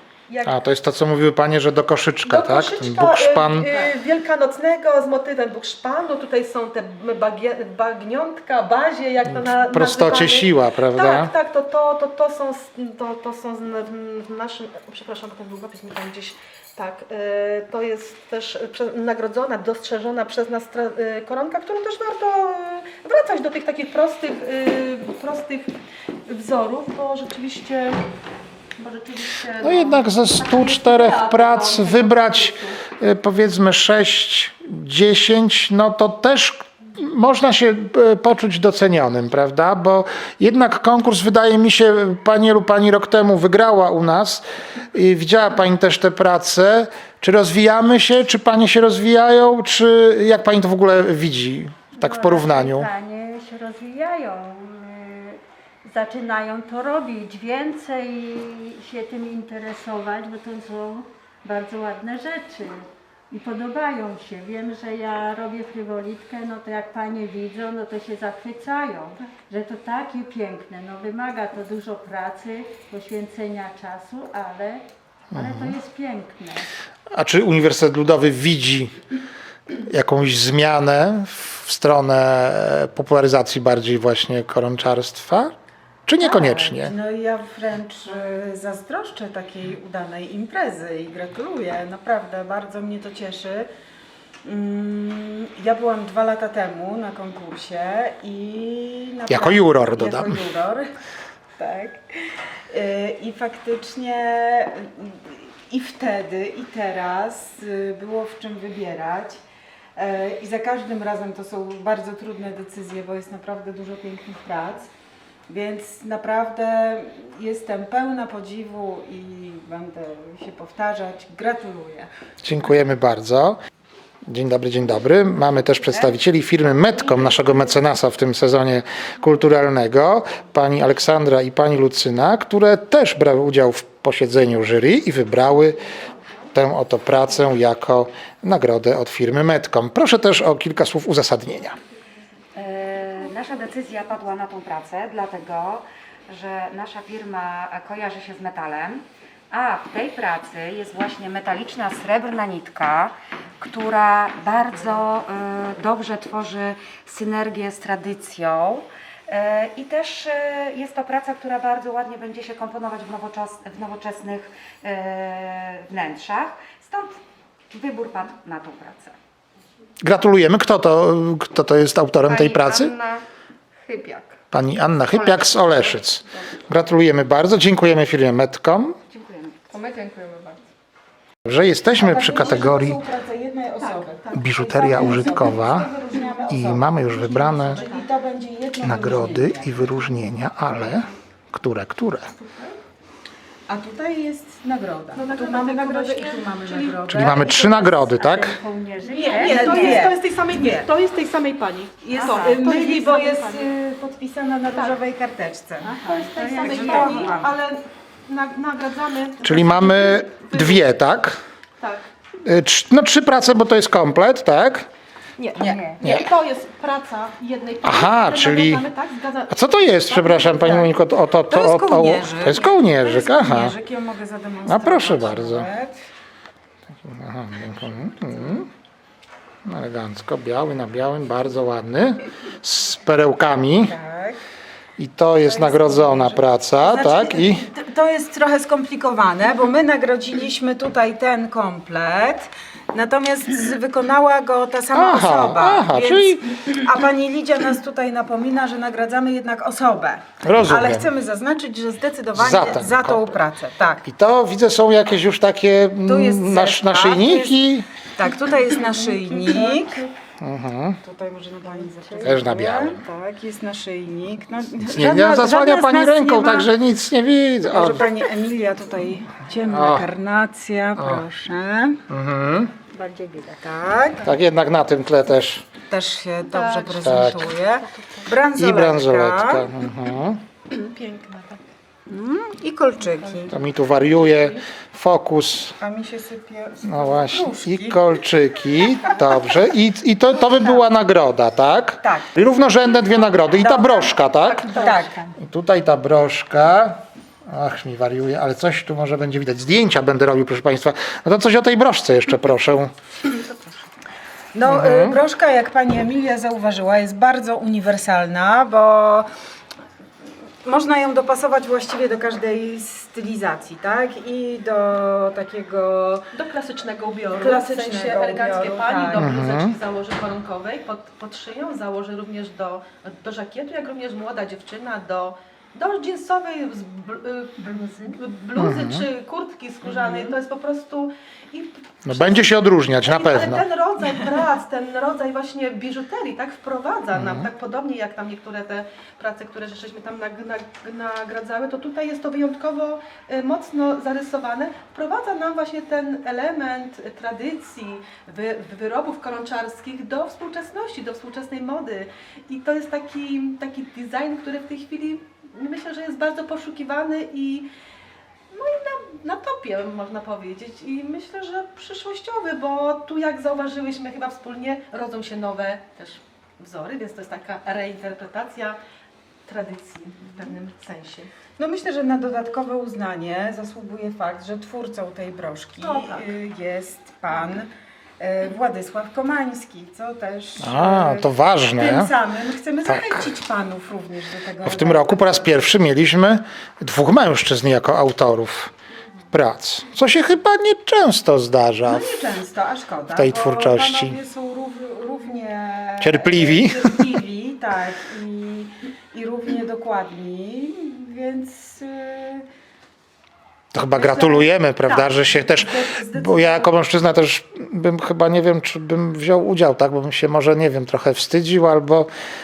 jak A, to jest to, co mówiły panie, że do koszyczka, tak? Ten koszyczka, bukszpan. y, y, wielkanocnego z motywem bukszpanu. Tutaj są te bagie, bagniątka, bazie, jak to na W prostocie nazywamy. siła, prawda? Tak, tak, to, to, to, to są, s- to, to są z- w naszym, przepraszam, bo ten długopis mi tam gdzieś Tak, e, to jest też nagrodzona, dostrzeżona przez nas e, koronka, którą też warto e, wracać do tych takich prostych, prostych wzorów, bo rzeczywiście, No jednak ze 104 prac wybrać powiedzmy 6, 10, no to też można się e, poczuć docenionym, prawda? Bo jednak konkurs wydaje mi się, pani lub pani rok temu wygrała u nas i widziała pani też te prace. Czy rozwijamy się, czy panie się rozwijają, czy jak pani to w ogóle widzi, tak w porównaniu? Panie się rozwijają, y, zaczynają to robić, więcej się tym interesować, bo to są bardzo ładne rzeczy i podobają się. Wiem, że ja robię frywolitkę, no to jak panie widzą, no to się zachwycają, że to takie piękne, no wymaga to dużo pracy, poświęcenia czasu, ale, ale to jest piękne. A czy Uniwersytet Ludowy widzi jakąś zmianę w stronę popularyzacji bardziej właśnie koronczarstwa? Czy niekoniecznie? No i ja wręcz e, zazdroszczę takiej udanej imprezy i gratuluję. Naprawdę, bardzo mnie to cieszy. Mm, Ja byłam dwa lata temu na konkursie i... naprawdę- Jako juror, dodam. Jako juror, tak. Y, I faktycznie i wtedy, i teraz y, było w czym wybierać. E, I za każdym razem to są bardzo trudne decyzje, bo jest naprawdę dużo pięknych prac. Więc naprawdę jestem pełna podziwu i będę się powtarzać. Gratuluję. Dziękujemy bardzo. Dzień dobry, dzień dobry. Mamy też przedstawicieli firmy Metcom, naszego mecenasa w tym sezonie kulturalnego, pani Aleksandra i pani Lucyna, które też brały udział w posiedzeniu jury i wybrały tę oto pracę jako nagrodę od firmy Metcom. Proszę też o kilka słów uzasadnienia. Nasza decyzja padła na tą pracę, dlatego że nasza firma kojarzy się z metalem, a w tej pracy jest właśnie metaliczna srebrna nitka, która bardzo e, dobrze tworzy synergię z tradycją. E, I też e, jest to praca, która bardzo ładnie będzie się komponować w, nowoczes- w nowoczesnych e, wnętrzach. Stąd wybór padł na tą pracę. Gratulujemy. Kto to, kto to jest autorem tej pracy? Anna Chybiak. Pani Anna Chypiak z Oleszyc. Gratulujemy bardzo. Dziękujemy firmie Metcom. Dziękujemy. To my dziękujemy bardzo. że jesteśmy przy kategorii prace jednej osoby. biżuteria użytkowa i mamy już wybrane nagrody i wyróżnienia, ale które, które? A tutaj jest nagroda. No, tu mamy tej nagrodę i tu mamy czyli- nagrodę. Czyli mamy trzy nagrody, tak? Kołnierzy Nie, Nie, to jest, to jest tej samej, Dwie. to jest tej samej pani. Jest to, to myli, jest bo tej jest samej y, podpisana na różowej karteczce. To jest tej samej pani, to- ale na, nagradzamy. Czyli mamy dwie, tak? Tak. Y, trz- No trzy prace, bo to jest komplet, tak? Nie, Nie. nie, nie. To jest praca jednej pani. Aha, czyli- Tak, zgadza. A co to jest, przepraszam Pani Moniko, o to, To jest o, o, kołnierzyk. to jest kołnierzyk, To jest aha. kołnierzyk, ją mogę zademonstrować. A proszę bardzo. aha mhm. Elegancko, biały na białym, bardzo ładny, z perełkami Tak. i to jest nagrodzona praca, Znaczy, tak? I To jest trochę skomplikowane, bo my nagrodziliśmy tutaj ten komplet, natomiast wykonała go ta sama Aha, osoba. aha, więc, czyli- A pani Lidia nas tutaj napomina, że nagradzamy jednak osobę. Rozumiem. Ale chcemy zaznaczyć, że zdecydowanie Za za, ten tą pracę. Tak. I to widzę są jakieś już takie mm, Tu jest nasz, zestaw, naszyjniki. Tak, tutaj jest naszyjnik. Tutaj możemy pani. Mhm. Też na białym. Tak, jest naszyjnik. No, Nie, nie zasłania Pani ręką, także nic nie widzę. O, Może pani Emilia tutaj ciemna O. karnacja, proszę. mhm. bardziej widać. Tak, Tak jednak na tym tle też też się dobrze prezentuje. i Bransoletka. bransoletka. Mhm. Piękna. Tak. I kolczyki. To mi tu wariuje fokus. A mi się sypie. No właśnie. Nóżki. I kolczyki. Dobrze. I, i to, to by była nagroda, tak? Tak. Równorzędne dwie nagrody. I ta broszka, tak? Tak. I tutaj ta broszka. Ach, mi wariuje, ale coś tu może będzie widać. Zdjęcia będę robił, proszę Państwa. No to coś o tej broszce jeszcze proszę. No, Mhm. y, broszka, jak pani Emilia zauważyła, jest bardzo uniwersalna, bo można ją dopasować właściwie do każdej stylizacji, tak? I do takiego Do klasycznego ubioru, Klasycznego w sensie eleganckie ubioru, pani, tak. do Mhm. bluzeczki założy koronkowej pod, pod szyją, założy również do, do żakietu, jak również młoda dziewczyna do, do jeansowej z bl, y, bluzy, bluzy Mhm. czy kurtki skórzanej. To jest po prostu... I No, będzie się odróżniać, na i- pewno. Ale ten rodzaj prac, ten rodzaj właśnie biżuterii, tak wprowadza Mhm. nam, tak podobnie jak tam niektóre te prace, które żeśmy tam nag, nag, nagradzały, to tutaj jest to wyjątkowo e, mocno zarysowane. Wprowadza nam właśnie ten element e, tradycji, wy, wyrobów koronczarskich do współczesności, do współczesnej mody. I to jest taki, taki design, który w tej chwili myślę, że jest bardzo poszukiwany i no i na, na topie, można powiedzieć. I myślę, że przyszłościowy, bo tu jak zauważyłyśmy chyba wspólnie, rodzą się nowe też wzory, więc to jest taka reinterpretacja tradycji w pewnym sensie. No myślę, że na dodatkowe uznanie zasługuje fakt, że twórcą tej broszki O, tak. y, jest pan y, Władysław Komański, co też A, y, to ważne. tym samym chcemy Tak. zachęcić panów również do tego. Bo w tym roku po raz pierwszy mieliśmy dwóch mężczyzn jako autorów prac, co się chyba nieczęsto zdarza. No nieczęsto, a szkoda. w tej twórczości. Panowie są rów, równie Cierpliwi. cierpliwi tak, i, i równie dokładni, więc... y, To chyba gratulujemy, prawda, tak, że się też, bo ja jako mężczyzna też bym chyba, nie wiem, czy bym wziął udział, tak, bo bym się może, nie wiem, trochę wstydził albo,